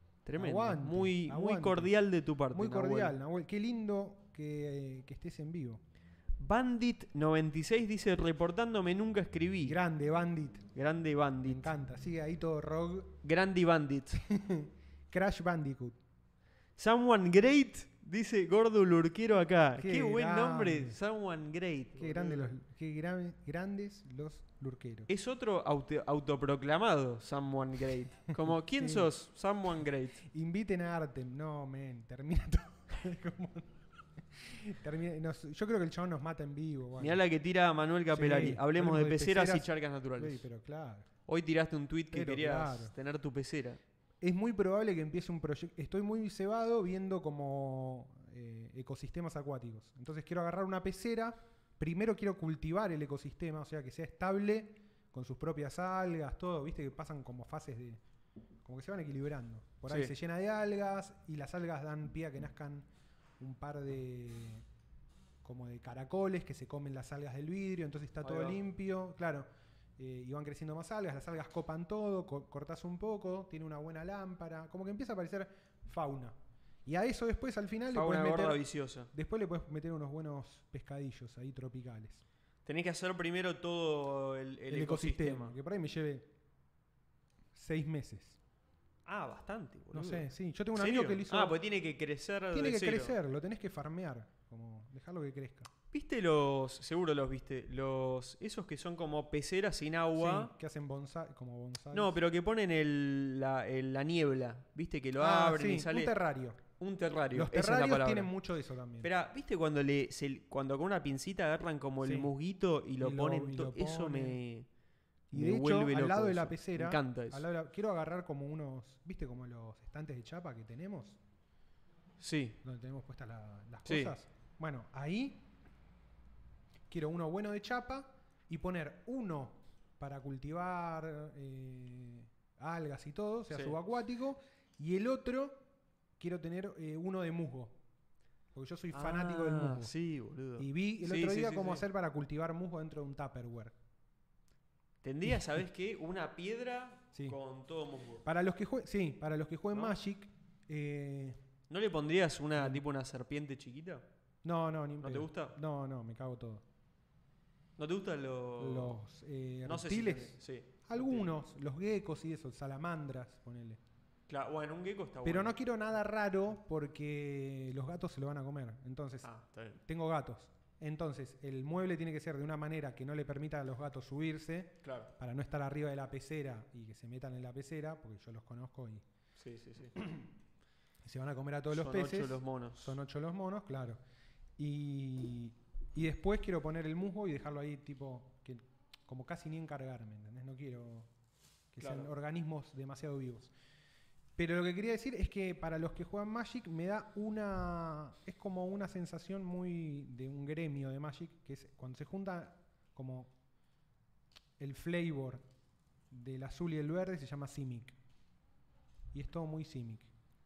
Tremendo. Aguante, muy, muy aguante. cordial de tu parte. Muy Nahuel. cordial, Nahuel. Qué lindo que, que estés en vivo. Bandit96 dice, reportándome nunca escribí. Grande, Bandit. Grande Me Bandit. encanta. Sigue ahí todo rogue. Grande Bandit. Crash Bandicoot. Someone Great dice Gordo Lurquero acá. Qué, Qué buen grande. nombre, Someone Great. Qué, boludo. grande los, qué gra- grandes los lurqueros. Es otro auto- autoproclamado Someone Great. Como, ¿quién Sí. sos? Someone Great. Inviten a Artem. No, men. Termina todo. Como- termina- nos- yo creo que el chabón nos mata en vivo. bueno. Mirá la que tira Manuel Capelari. Sí, Hablemos de peceras, y charcas Sí, naturales. pero claro. Hoy tiraste un tuit que Pero querías claro. tener tu pecera. Es muy probable que empiece un proyecto. Estoy muy cebado viendo como eh, ecosistemas acuáticos. Entonces quiero agarrar una pecera. Primero quiero cultivar el ecosistema, o sea, que sea estable con sus propias algas, todo. Viste que pasan como fases de. como que se van equilibrando. Por ahí Sí. se llena de algas y las algas dan pie a que nazcan un par de. como de caracoles que se comen las algas del vidrio, entonces está Ahí todo va. limpio, claro. eh, y van creciendo más algas, las algas copan todo, co- cortás un poco, tiene una buena lámpara, como que empieza a aparecer fauna. Y a eso después al final Fauna le puedes gorda meter, viciosa. después le puedes meter unos buenos pescadillos ahí tropicales. Tenés que hacer primero todo el, el ecosistema. que por ahí me lleve seis meses. Ah, bastante, boludo. No sé, sí. Yo tengo un ¿En amigo serio? que lo hizo. Ah, pues tiene que crecer. tiene de que cero. crecer, lo tenés que farmear, como dejarlo que crezca. ¿Viste los, seguro los viste, los esos que son como peceras sin agua? Sí, que hacen bonsai, como bonsai. No, pero que ponen el, la, el- la niebla, ¿viste? Que lo abren y sale. Ah, Un terrario. Un terrario. Los esa es la terrarios palabra. tienen mucho de eso también. Espera, ¿viste cuando le se- cuando con una pincita agarran como el Sí. musguito y lo Y lo- ponen? y to- lo Eso ponen. me. y me de hecho, vuelve al loco lado de eso. la pecera, Me encanta al eso. lado de la- quiero agarrar como unos, ¿viste? Como los estantes de chapa que tenemos, Sí. donde tenemos puestas la- las Sí. cosas. Bueno, ahí quiero uno bueno de chapa y poner uno para cultivar eh, algas y todo, o sea, Sí. subacuático, y el otro quiero tener eh, uno de musgo, porque yo soy fanático del Ah, musgo. Sí, boludo. Y vi el Sí, otro sí, día sí, cómo sí. hacer para cultivar musgo dentro de un Tupperware. Tendría, ¿sabes qué? Una piedra Sí. con todo musgo. Para los que jueguen, sí, para los que jueguen ¿No? Magic, eh, ¿No le pondrías Mm. una tipo una serpiente chiquita? no, no, ni en ¿No te pedo. gusta? No, no, me cago todo. ¿No te gustan los Los eh, Oh. no sé si reptiles, tenés- sí. algunos, los geckos y eso, salamandras, ponele. Claro, bueno, un gecko está Pero bueno. no quiero nada raro porque los gatos se lo van a comer. Entonces, Ah, está bien. tengo gatos. Entonces, el mueble tiene que ser de una manera que no le permita a los gatos subirse Claro. para no estar arriba de la pecera y que se metan en la pecera, porque yo los conozco y Sí, sí, sí. se van a comer a todos los Son ocho peces. los monos. Son ocho los monos, claro. Y, y después quiero poner el musgo y dejarlo ahí, tipo, que, como casi ni encargarme, ¿entendés? No quiero que sean Claro. organismos demasiado vivos. Pero lo que quería decir es que para los que juegan Magic me da una. Es como una sensación muy de un gremio de Magic, que es cuando se junta como el flavor del azul y el verde se llama Simic. Y es todo muy Simic.